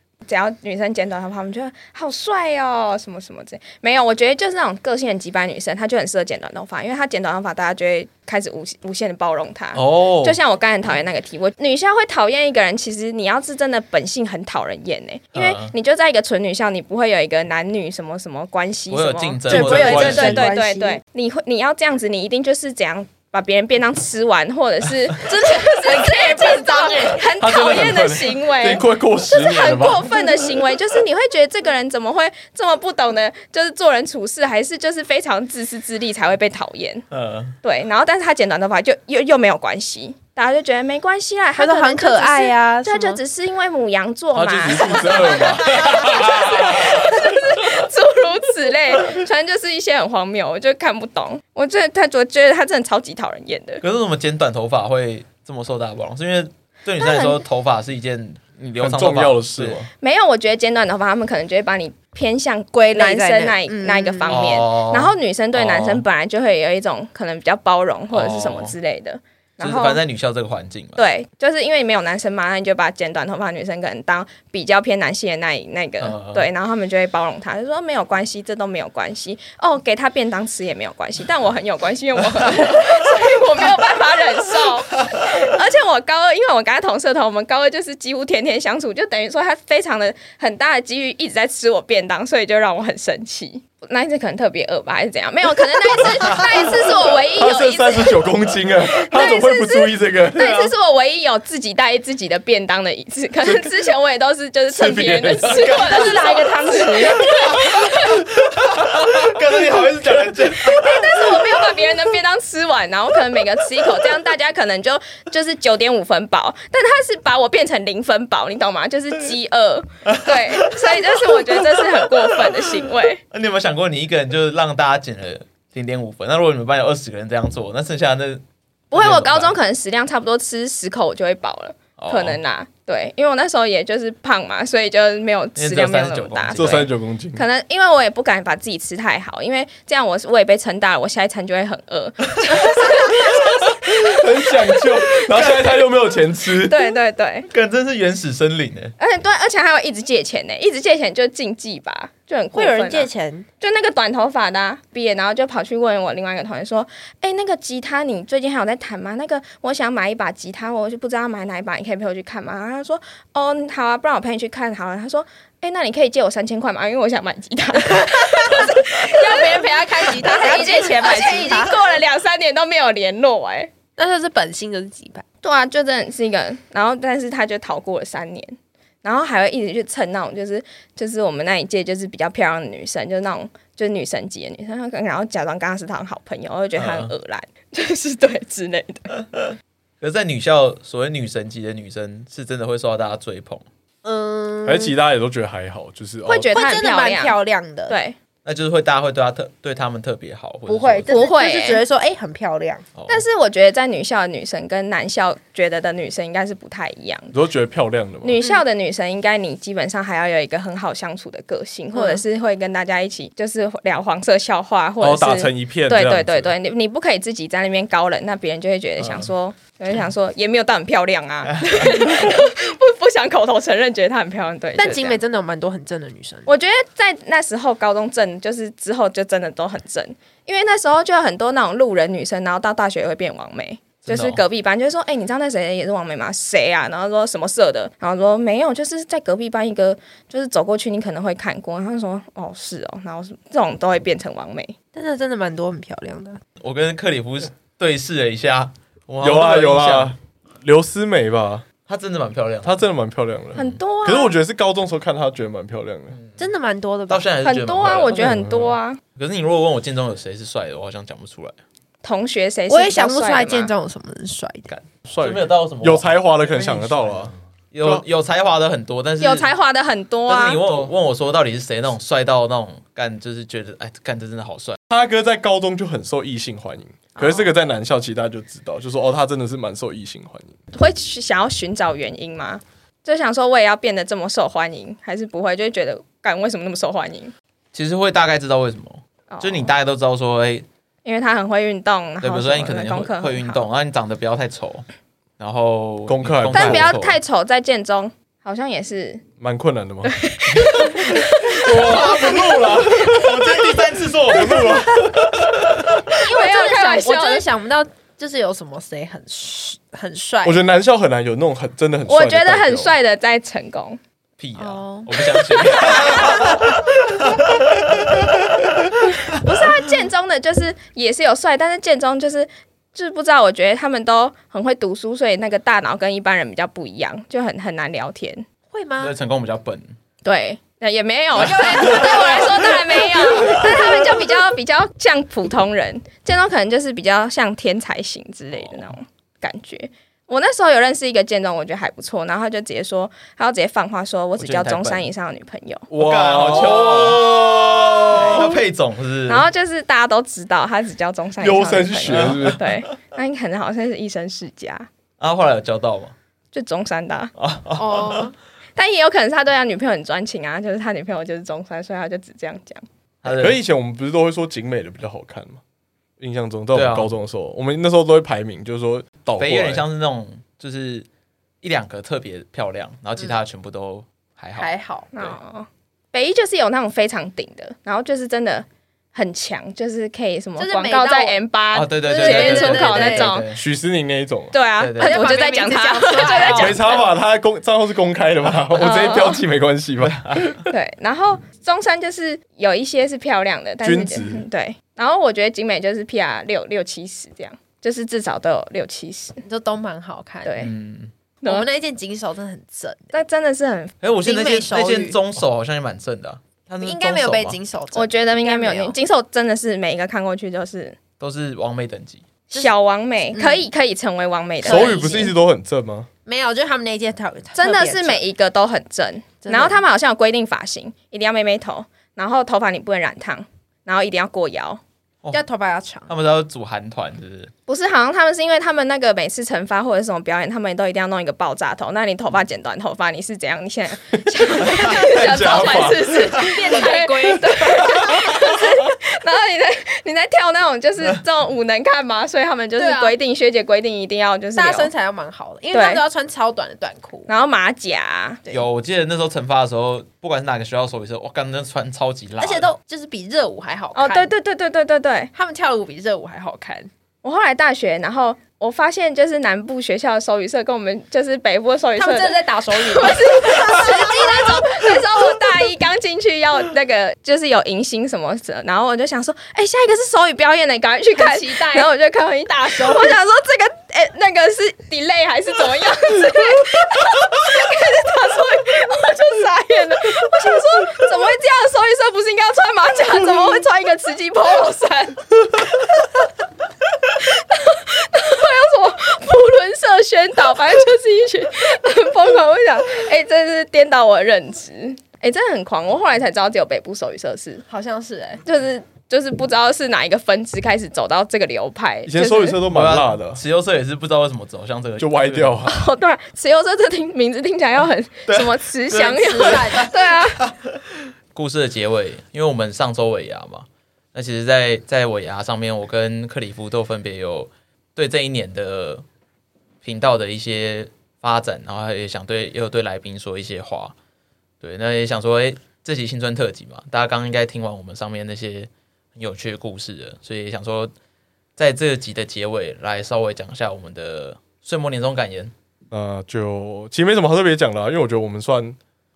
只要女生剪短头发，我们觉得好帅哦，什么什么之类。没有，我觉得就是那种个性很急白女生，她就很适合剪短头发，因为她剪短头发，大家就会开始无无限的包容她。哦啊就像我刚才很讨厌那个题，我女校会讨厌一个人，其实你要是真的本性很讨人厌呢、欸因为嗯你就在一个纯女校，你不会有一个男女什么什么关系，不会有什么竞争对，不或会者有关对系对对关对系对，你会你要这样子，你一定就是怎样。把别人便当吃完，或者是 真的是这种很他真的讨很厌愤的怒行为，这快过十年了 很过吧？分的行为，就是你会觉得这个人怎么会这么不懂得就是做人处事，还是就是非常自私自利才会被讨厌？嗯，对，然后但是他剪短头发就又又没有关系，大家就觉得没关系啦，他他说很可爱呀、呀，他什就么只是因为母羊座他嘛，就只是肚子饿 嘛，诸如此类，反正就是一些很荒谬，我就看不懂。我觉得他，我觉得他真的超级讨人厌的。可是怎么剪短头发会这么受大家包容？是因为对女生来说，头发是一件你留很长头重发要的事嘛。没有，我觉得剪短头发，他们可能就会把你偏向归类男在生那那一嗯那一个方面，哦然后女生对男生哦本来就会有一种可能比较包容或者是什么之类的，就然是后反正在女校这个环境嘛。对，就是因为没有男生嘛，那你就把剪短头发的女生可能当比较偏男性的那一那个、嗯嗯对，然后他们就会包容他，就说没有关系，这都没有关系，哦，给他便当吃也没有关系，但我很有关系，因为我 所以我没有办法忍受，而且我高二，因为我跟他同社团，我们高二就是几乎天天相处，就等于说他非常的很大的机遇一直在吃我便当，所以就让我很生气。那一次可能特别饿吧，还是怎样？没有，可能那一次那一次是我唯一他有剩一次三十九公斤 啊，他怎么会不注意这个？那一次是我唯一有自己带自己的便当的一 次，可是之前我也都是就是蹭别人的吃，我都是拿一个 汤匙，啊刚才你好意思讲人 家？但是我没有把别人的便当吃完，然后可能每个吃一口，这样大家可能就就是九点五分饱，但他是把我变成零分饱，你懂吗？就是饥饿，对，所以就是我觉得这是很过分的行为。那你有没有想过，你一个人就让大家减了零点五分？那如果你们班有二十个人这样做，那剩下的那 不会，我高中可能食量差不多吃十口我就会饱了，哦可能啦，对，因为我那时候也就是胖嘛，所以就没有因为食只有量没有那39么公大斤，做对三十九公斤，可能因为我也不敢把自己吃太好，因为这样我是胃被撑大了，我下一餐就会很饿。 很讲究。然后现在他又没有钱吃，对对对，个人真是原始森林呢、欸而且对，而且还有一直借钱呢、一直借钱就禁忌吧，就很过会分啊有人借，钱，就那个短头发的、啊、毕业，然后就跑去问我另外一个同学说：“哎、那个吉他你最近还有在弹吗？那个我想买一把吉他，我就不知道买哪一把，你可以陪我去看吗？”然后他说：“哦，好啊，不然我陪你去看好了。”他说。哎、那你可以借我三千块吗？因为我想买吉 他，就是要别人陪他开吉他，还要借钱买吉他，而且已经过了两三年都没有联络哎、那就是本性就是几百，对啊，就真的是一个人，然后但是他就逃过了三年，然后还会一直去蹭那种就是就是我们那一届就是比较漂亮的女生，就是那种就是女神级的女生，她可能然后假装跟她是她的好朋友，我就觉得她很恶烂，就是对之类的。可是，在女校，所谓女神级的女生，是真的会受到大家追捧，嗯，还是其他也都觉得还好，就是哦会觉得得会她很真的漂蛮亮，漂亮的，，对，那就是会大家会对她特对她们特别好，或者不会说就是不会就是只会说哎很漂亮，哦但是我觉得在女校的女生跟男校觉得的女生应该是不太一样的你都觉得漂亮的嘛。女校的女生，应该你基本上还要有一个很好相处的个性，或者是会跟大家一起就是聊黄色笑话，或然后者是哦打成一片，对对对，对，你你不可以自己在那边高冷，那别人就会觉得想说，有人想说也没有到很漂亮啊，不不想口头承认觉得她很漂亮，对。但就是景这美样，真的有蛮多很正的女生，我觉得在那时候高中正，就是之后就真的都很正，因为那时候就有很多那种路人女生，然后到大学也会变王美。就真的哦是隔壁班，就会说，哎、你知道那谁也是王美吗？谁啊？然后说什么社的？然后说没有，就是在隔壁班一个，就是走过去你可能会看过。然后就说哦是哦，然后这种都会变成王美。但是真的蛮多很漂亮的，我跟克里夫对视了一下，哇有啊我都有印象啊，刘思美吧，她真的蛮漂亮的，她真的蛮漂亮的。很多啊。可是我觉得是高中时候看她，觉得蛮漂亮的。真的蛮多的吧到？现在还是觉很得蛮多啊，漂亮我的觉得很多啊。可是你如果问我建中有谁是帅的，我好像讲不出来。同学谁是我也想不出来比较帅的吗建中有什么人帅的，帅就没有到什么有才华的可能想得到啊了，有有才华的很多，但是有才华的很多但啊是你。问我问我说到底是谁那种帅到那种干，就是觉得哎干这真的好帅，他哥在高中就很受异性欢迎，可是这个在男校其实大家就知道，就说哦，他真的是蛮受异性欢迎。会去想要寻找原因吗？就想说我也要变得这么受欢迎，还是不会？就会觉得，干为什么那么受欢迎？其实会大概知道为什么，哦就是你，大概都知道说，哎，因为他很会运动，然后对，比如说什你么可能的功课会很会运好，动，然后你长得不要太丑，然后功课还你但不要错太丑，在建中好像也是蛮困难的嘛，我这是第三次说我不录了，因为我真的没有开玩笑想，我真的想不到，就是有什么谁很帅很帅我觉得男校很难有那种很真的很帅我的代觉表，得很帅的在成功，屁啊，哦我不相 信。不是啊，建中的就是也是有帅，但是建中就是就是不知道，我觉得他们都很会读书，所以那个大脑跟一般人比较不一样，就很很难聊天。会吗所以？成功比较笨，对，那也 没有，就对我来说当然没有，但他们就比较比较像普通人，建中可能就是比较像天才型之类的那种感觉。我那时候有认识一个建中，我觉得还不错，然后他就直接说，他要直接放话说，我只我觉得你交太中山笨以上的女朋友。干哇，好好啊糗哦要配种是不是？然后就是大家都知道他只教中山以上优的生朋友学是不是？对，那你可能好像是医生世家，然后后来有交到吗？就中山的啊、哦， 但也有可能是他对他女朋友很专情啊，就是他女朋友就是中山，所以他就只这样讲。他的可以前我们不是都会说景美的比较好看吗？印象中，在我对们啊高中的时候，我们那时候都会排名，就是说倒过肥有点来。像是那种就是一两个特别漂亮，然后其嗯他的全部都还好。还好，哦，北一就是有那种非常顶的，然后就是真的很强，就是可以什么就是广美告到在我 M 八、啊，对对对检对验对出对口对那对种。对许思宁那一种，对啊，对对我就在讲他，我就在没讲差吧？他公账号是公开 的吧？啊我直接标记没关系吧？ 对，然后中山就是有一些是漂亮的，但是均值嗯对，然后我觉得景美就是 PR 六六七十这样，就是至少都有六七十，你就都蛮好看。，对，嗯，我们那一件锦手真的很正，但真的是很，哎，我现在那精美手件语那件中手好像也蛮正的啊，他应该没有被金，锦手正，我觉得应该没有应该没念有金手真的是每一个看过去就是嗯都是完美等级。就是小王美，可以可以成为王美呃的，手语不是一直都很正吗？没有，就是他们那一件特真的是每美，一个都很正，真的然后他们好像有规定发型，一定要妹妹头，然后头发你不能染烫，然后一定要过腰。要头发要长。他们都要组韩团，是不是？不是，好像他们是因为他们那个每次惩罚或者什么表演，他们都一定要弄一个爆炸头。那你头发剪短头发，你是怎样？你现在想想爆满是不是？变太龟对。然后你在你在跳那种就是这种舞能看吗？所以他们就是对啊规定学姐规定一定要就是大家留身材要蛮好的，因为他们都要穿超短的短裤。然后马甲，啊对有，我记得那时候惩罚的时候，不管是哪个学校手语社，我刚刚穿超级辣的，而且都就是比热舞还好看。哦，对，对对对对对对。他们跳的舞比热舞还好看。我后来大学，然后我发现就是南部学校的手语社跟我们就是北部的手语社他们真的在打手语，实际那种，那时候我大一刚进去要那个就是有迎新什么的，然后我就想说，哎、下一个是手语表演呢，赶快去看很。期待。然后我就看完一大手，我想说这个哎、那个是 delay 还是怎么样 之类的，开始打手语，我就傻眼了。我想说怎么会这样？手语社不是应该要穿马甲，怎么会穿一个雌激 polo 衫？ 然后然后还有什么普伦社宣导，反正就是一群很 疯狂。我想，哎、真是颠倒我的认知，哎、真的很狂。我后来才知道只有北部手语社是。好像是哎，就是就是不知道是哪一个分支开始走到这个流派。以前手语就是社都蛮辣的，持优社也是不知道为什么走向这个，就歪掉。 啊。 哦，对、啊，慈幼社这听名字听起来要很什么慈祥对慈呀，对啊，故事的结尾，因为我们上周尾牙嘛，那其实在，在尾牙上面，我跟克里夫都分别有对这一年的频道的一些发展，然后也想对也有对来宾说一些话。对，那也想说，哎、这期新春特辑嘛，大家刚刚应该听完我们上面那些很有趣的故事了，所以也想说，在这集的结尾来稍微讲一下我们的岁末年终感言。呃，就其实没什么好特别讲的啊，因为我觉得我们算